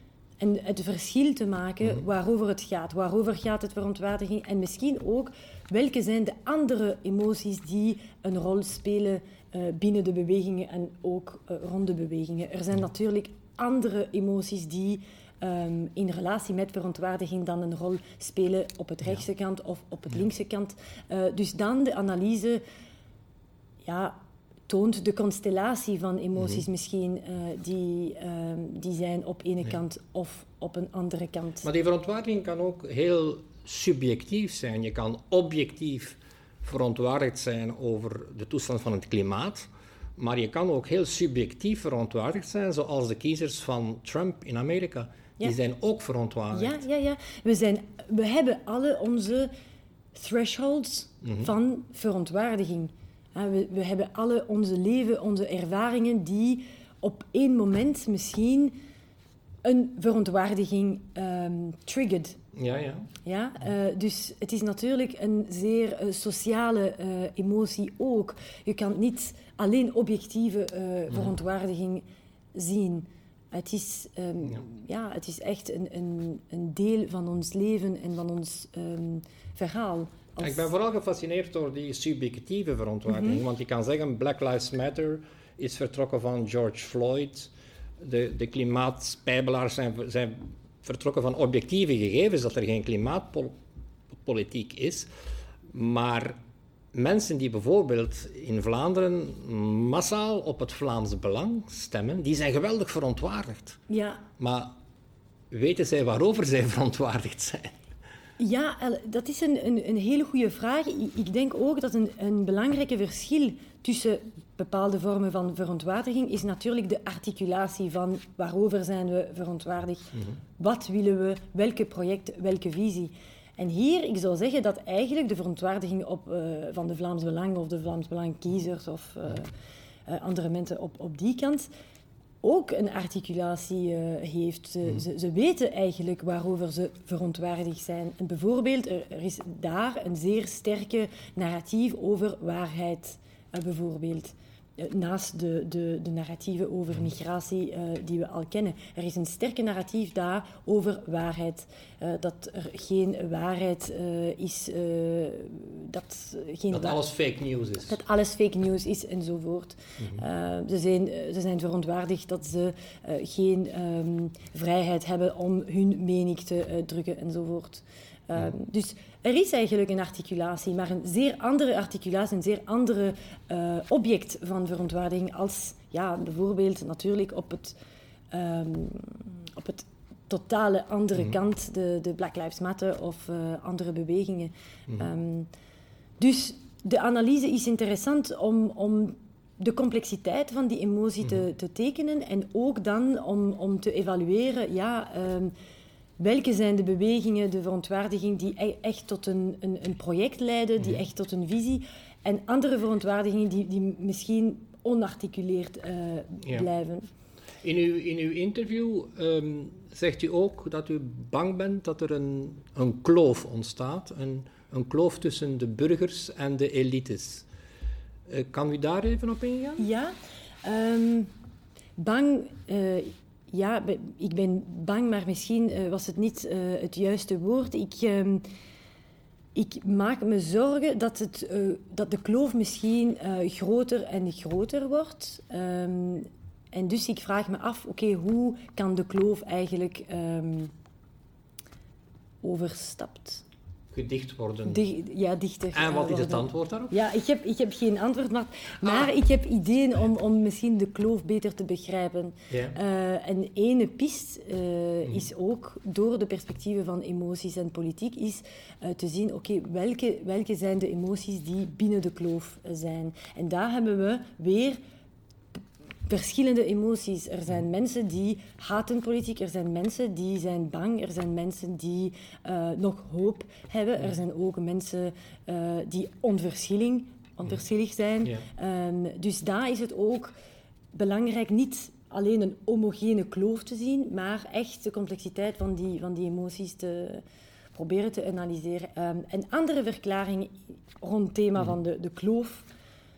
en het verschil te maken mhm. waarover het gaat. Waarover gaat het verontwaardiging? En misschien ook welke zijn de andere emoties die een rol spelen uh, binnen de bewegingen en ook uh, rond de bewegingen. Er zijn natuurlijk andere emoties die um, in relatie met verontwaardiging dan een rol spelen op het rechtse kant of op het linkse kant. Uh, dus dan de analyse. Ja, toont de constellatie van emoties mhm. misschien uh, die, uh, die zijn op ene kant of op een andere kant. Maar die verontwaardiging kan ook heel subjectief zijn. Je kan objectief verontwaardigd zijn over de toestand van het klimaat. Maar je kan ook heel subjectief verontwaardigd zijn, zoals de kiezers van Trump in Amerika. Die zijn ook verontwaardigd. Ja, ja, ja. We, zijn, we hebben alle onze thresholds mhm. van verontwaardiging. We, we hebben alle onze leven, onze ervaringen die op één moment misschien een verontwaardiging um, triggered. Ja, ja. ja uh, dus het is natuurlijk een zeer uh, sociale uh, emotie ook. Je kan niet alleen objectieve verontwaardiging zien. Het is, um, ja. ja. het is echt een, een, een, deel van ons leven en van ons um, verhaal. Ik ben vooral gefascineerd door die subjectieve verontwaardiging. Mhm. Want je kan zeggen, Black Lives Matter is vertrokken van George Floyd. De, de klimaatspijbelaars zijn, zijn vertrokken van objectieve gegevens dat er geen klimaatpolitiek is. Maar mensen die bijvoorbeeld in Vlaanderen massaal op het Vlaams Belang stemmen, die zijn geweldig verontwaardigd. Ja. Maar weten zij waarover zij verontwaardigd zijn? Ja, dat is een, een, een hele goede vraag. Ik denk ook dat een, een belangrijke verschil tussen bepaalde vormen van verontwaardiging is natuurlijk de articulatie van waarover zijn we verontwaardigd, mm wat willen we, welke project, welke visie. En hier, ik zou zeggen dat eigenlijk de verontwaardiging op, uh, van de Vlaams Belang of de Vlaams Belang kiezers of uh, uh, andere mensen op, op die kant ook een articulatie heeft. Ze, hmm. ze, ze, weten eigenlijk waarover ze verontwaardigd zijn. En bijvoorbeeld, er, er, is daar een zeer sterke narratief over waarheid, bijvoorbeeld. naast de, de, de narratieven over mhm. migratie uh, die we al kennen. Er is een sterke narratief daar over waarheid. Uh, dat er geen waarheid uh, is. dat geen dat alles fake news is. Dat alles fake news is enzovoort. Mm -hmm. ze, zijn, ze zijn verontwaardigd dat ze geen um, vrijheid hebben om hun mening te drukken enzovoort. Um, dus er is eigenlijk een articulatie, maar een zeer andere articulatie, een zeer andere uh, object van verontwaardiging als ja, bijvoorbeeld natuurlijk op het, um, op het totale andere mm kant, de, de Black Lives Matter of uh, andere bewegingen. Mm um, dus de analyse is interessant om, om de complexiteit van die emotie te, mhm. te tekenen en ook dan om, om te evalueren, ja, welke zijn de bewegingen, de verontwaardiging die e-, echt tot een, een, een project leiden, die mhm. echt tot een visie, en andere verontwaardigingen die, die misschien onarticuleerd uh, blijven. In uw, in uw interview um, zegt u ook dat u bang bent dat er een, een kloof ontstaat, een, een kloof tussen de burgers en de elites. Uh, kan u daar even op ingaan? Ja, um, bang. Uh, ja, ik ben bang, maar misschien uh, was het niet uh, het juiste woord. Ik, uh, ik maak me zorgen dat, het, uh, dat de kloof misschien groter en groter wordt. Um, en dus ik vraag me af, oké, hoe kan de kloof eigenlijk um, overstapt? Gedicht worden. ja, dichter. En wat is het antwoord daarop? Ja, ik heb, ik heb geen antwoord, maar, maar ah. ik heb ideeën om, om misschien de kloof beter te begrijpen. Ja. Uh, en ene pist uh, mm. is ook, door de perspectieven van emoties en politiek, is uh, te zien, oké, okay, welke, welke zijn de emoties die binnen de kloof zijn. En daar hebben we weer verschillende emoties. Er zijn mensen die haten politiek, er zijn mensen die zijn bang, er zijn mensen die uh, nog hoop hebben, er zijn ook mensen uh, die onverschilling, onverschillig zijn. Ja. Um, dus daar is het ook belangrijk niet alleen een homogene kloof te zien, maar echt de complexiteit van die, van die emoties te proberen te analyseren. Um, een andere verklaring rond het thema van de, de kloof